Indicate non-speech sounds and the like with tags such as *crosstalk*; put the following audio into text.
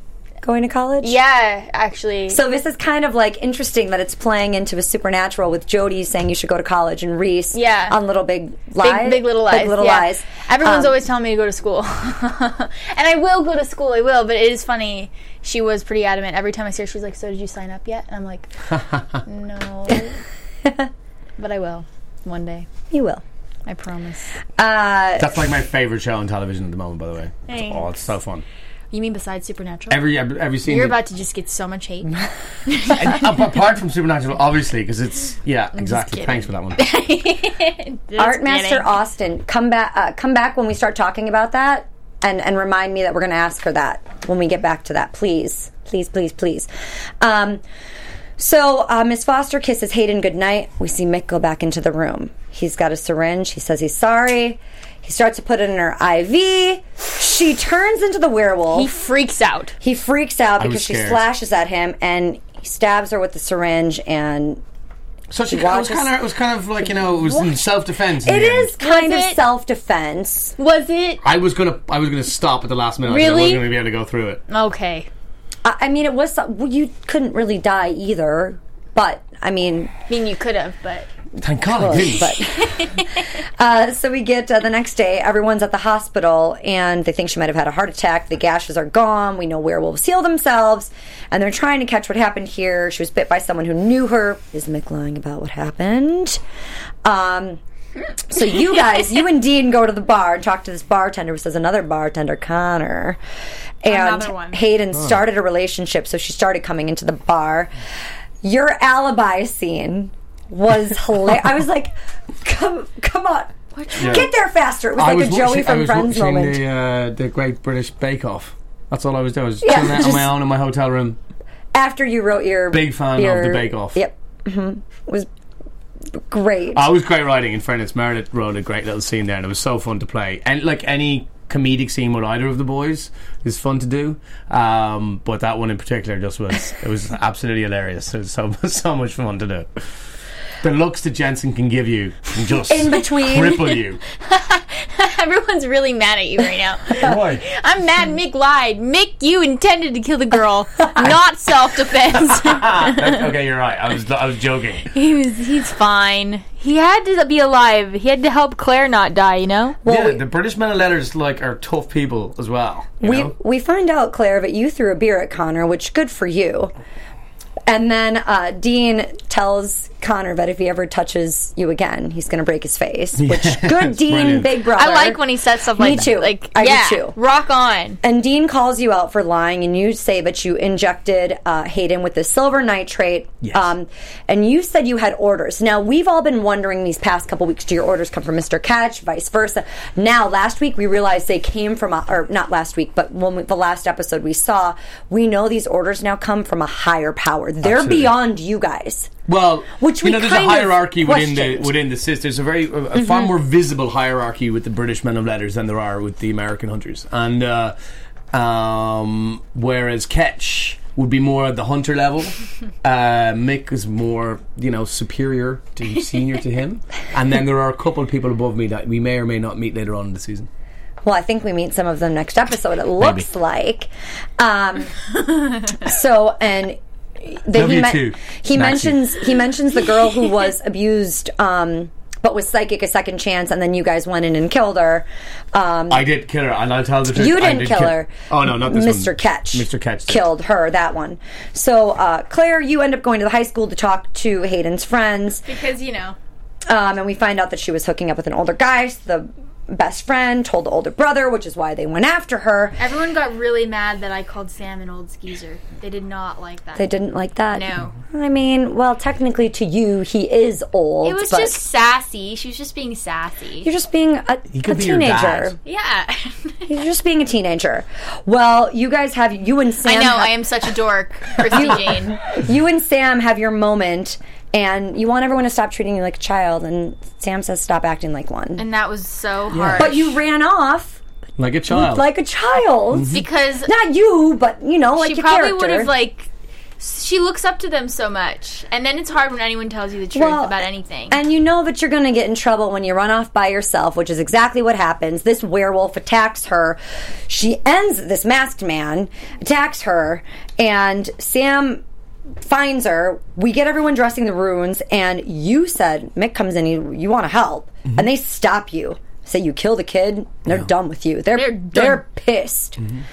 going to college? *laughs* yeah, actually. So this is kind of like interesting that it's playing into a supernatural with Jodie saying you should go to college and Reese Yeah. on Little Big Lies. Big, big little lies. Big Little yeah. Lies. Everyone's Um, always telling me to go to school, *laughs* and I will go to school. I will. But it is funny. She was pretty adamant. Every time I see her, she's like, "So did you sign up yet?" And I'm *laughs* like, *laughs* "No." but I will one day. You will. I promise. Uh, That's like my favorite show on television at the moment, by the way. Thanks. Oh, it's so fun. You mean besides Supernatural? Every every scene. You're that- about to just get so much hate. *laughs* and up- apart from Supernatural, obviously, because it's yeah, exactly. kidding. Thanks for that *laughs* one. Art Master Austin, come back. Uh, come back when we start talking about that, and and remind me that we're going to ask her that when we get back to that. Please, please, please, please. Um, so uh, Miss Foster kisses Hayden goodnight. We see Mick go back into the room. He's got a syringe. He says he's sorry. He starts to put it in her IV. She turns into the werewolf. He freaks out. He freaks out was because she scared. slashes at him and he stabs her with the syringe and So she, it was watches- kind of it was kind of like you know it was in self defense. it is kind Was of it- self defense. Was it I was gonna I was gonna stop at the last minute. I Really? wasn't gonna be able to go through it. okay? I, I mean, it was some- well, you couldn't really die either, but I mean, I mean, you could have, but *laughs* Thank God I close, didn't. but uh, so we get uh, the next day. Everyone's at the hospital, and they think she might have had a heart attack. The gashes are gone. We know werewolves heal themselves, and they're trying to catch what happened here. She was bit by someone who knew her. Is Mick lying about what happened? Um, so *laughs* you guys, you and Dean go to the bar and talk to this bartender, who says another bartender, Connor, and Another one. Hayden started a relationship, so she started coming into the bar. Your alibi scene *laughs* was hilarious. I was like, "Come, come on, get there faster!" It was I like was a Joey watching, I from was Friends watching moment. The, uh, the Great British Bake Off. That's all I was doing. I was Yeah, chilling out on my *laughs* just- own in my hotel room. After you wrote your Big fan of your- the Bake Off. Yep, mm-hmm. it was great. I was great writing. In fairness, Meredith wrote a great little scene there, and it was so fun to play. And like any comedic scene with either of the boys is fun to do, um, but that one in particular just was it was *laughs* absolutely hilarious. It was so *laughs* so much fun to do. The looks that Jensen can give you can just In between. cripple *laughs* you. Everyone's really mad at you right now. *laughs* Why? I'm mad Mick lied. Mick, you intended to kill the girl, not self defense. okay, you're right. I was I was joking. *laughs* he was he's fine. He had to be alive. He had to help Claire not die, you know? yeah, the British men of letters like are tough people as well. you we know? we find out Claire that you threw a beer at Connor, which good for you. And then uh, Dean tells Connor that if he ever touches you again, he's going to break his face. *laughs* Which good Dean, brilliant. big brother. I like when he says stuff Me like too. Like I do yeah, too. Rock on. And Dean calls you out for lying, and you say that you injected uh, Hayden with the silver nitrate. um, Yes. and you said you had orders. Now, we've all been wondering these past couple weeks do your orders come from Mr. Catch, vice versa? Now, last week we realized they came from, a, or not last week, but when we, the last episode we saw, we know these orders now come from a higher power. They're Absolutely. beyond you guys. Well, Which you we know, there's a kind of hierarchy within the questioned. Mm-hmm. within the sis. There's a very a, a far more visible hierarchy with the British men of letters than there are with the American hunters, and uh, um, whereas Ketch would be more at the *laughs* hunter level, uh, Mick is more you know superior to senior to him, and then there are a couple of people above me that we may or may not meet later on in the season. Well, I think we meet some of them next episode. It looks like. Um, so and they, Love he, you too, he Maxie. mentions he mentions the girl who was abused, um, but was psychic a second chance, and then you guys went in and killed her. Um, I did kill her, and I'll tell the truth. you I didn't did kill her. Oh no, not this Mr. one. Ketch. Mr. Ketch did. killed her. That one. So uh, Claire, you end up going to the high school to talk to Hayden's friends. *laughs* Because you know. Um, and we find out that she was hooking up with an older guy. So the best friend told the older brother, which is why they went after her. Everyone got really mad that I called Sam an old skeezer. They did not like that. They didn't like that. No. I mean, well, technically to you, he is old. it was but just sassy. She was just being sassy. You're just being a, a could be your teenager. dad. *laughs* Yeah. You're just being a teenager. Well, you guys have you and Sam. I know, have- I am such a dork, *laughs* Christy Jane. You and Sam have your moment, and you want everyone to stop treating you like a child. And Sam says, "Stop acting like one." And that was so hard. but you ran off like a child. like a child. Mm-hmm. because Not you, but you know, like she your probably character. would have like she looks up to them so much and then it's hard when anyone tells you the truth Well, about anything And you know that you're going to get in trouble when you run off by yourself, which is exactly what happens. This werewolf attacks her. She ends this masked man, attacks her, and Sam finds her. We get everyone dressing the runes, and you said, Mick comes in, you, you want to help. And they stop you. Say you kill the kid, they're done with you. They're, They're they're, done. pissed